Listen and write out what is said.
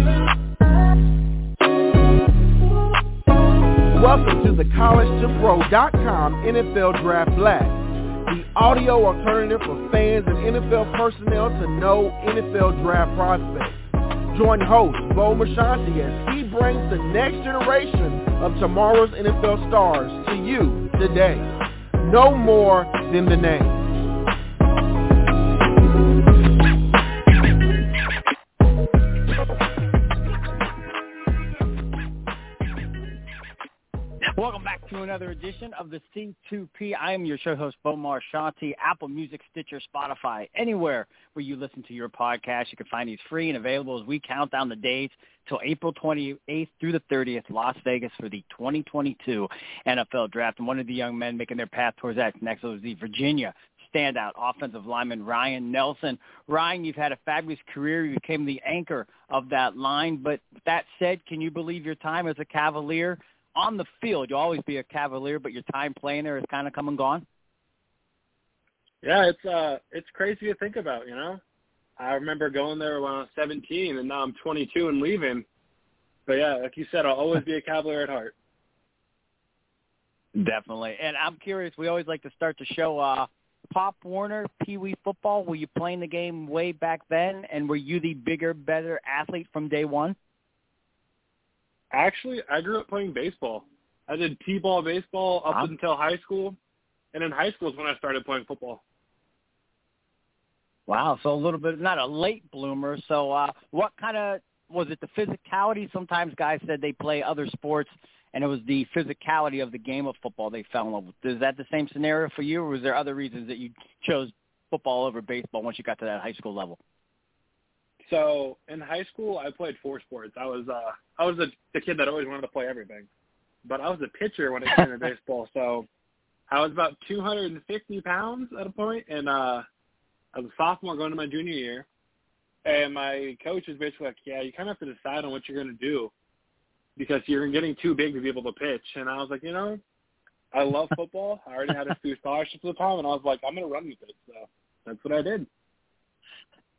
Welcome to the College2Pro.com NFL Draft Blast, the audio alternative for fans and NFL personnel to know NFL draft prospects. Join host Bo Marchionte as he brings the next generation of tomorrow's NFL stars to you today. Know more than the name. Another edition of the C2P. I am your show host, Bo Marchionte, Apple Music, Stitcher, Spotify, anywhere where you listen to your podcast. You can find these free and available as we count down the days till April 28th through the 30th, Las Vegas for the 2022 NFL Draft. And one of the young men making their path towards that next was the Virginia standout offensive lineman Ryan Nelson. Ryan, you've had a fabulous career. You became the anchor of that line. But that said, can you believe your time as a Cavalier? On the field, you'll always be a Cavalier, but your time playing there has kind of come and gone. Yeah, it's uh, it's crazy to think about. You know, I remember going there when I was 17, and now I'm 22 and leaving. But yeah, like you said, I'll always be a Cavalier at heart. Definitely, and I'm curious. We always like to start the show. Uh, Pop Warner, Pee Wee football. Were you playing the game way back then, and were you the bigger, better athlete from day one? Actually, I grew up playing baseball. I did t-ball baseball up until high school, and in high school is when I started playing football. Wow, so a little bit not a late bloomer. So, uh, what kind of was it? The physicality. Sometimes guys said they play other sports, and it was the physicality of the game of football they fell in love with. Is that the same scenario for you, or was there other reasons that you chose football over baseball once you got to that high school level? So in high school, I played four sports. I was uh, I was a, the kid that always wanted to play everything, but I was a pitcher when it came to baseball. So I was about 250 pounds at a point, and uh, I was a sophomore going to my junior year, and my coach was basically like, "Yeah, you kind of have to decide on what you're going to do because you're getting too big to be able to pitch." And I was like, you know, I love football. I already had a few scholarships at the time, and I was like, I'm going to run with it. So that's what I did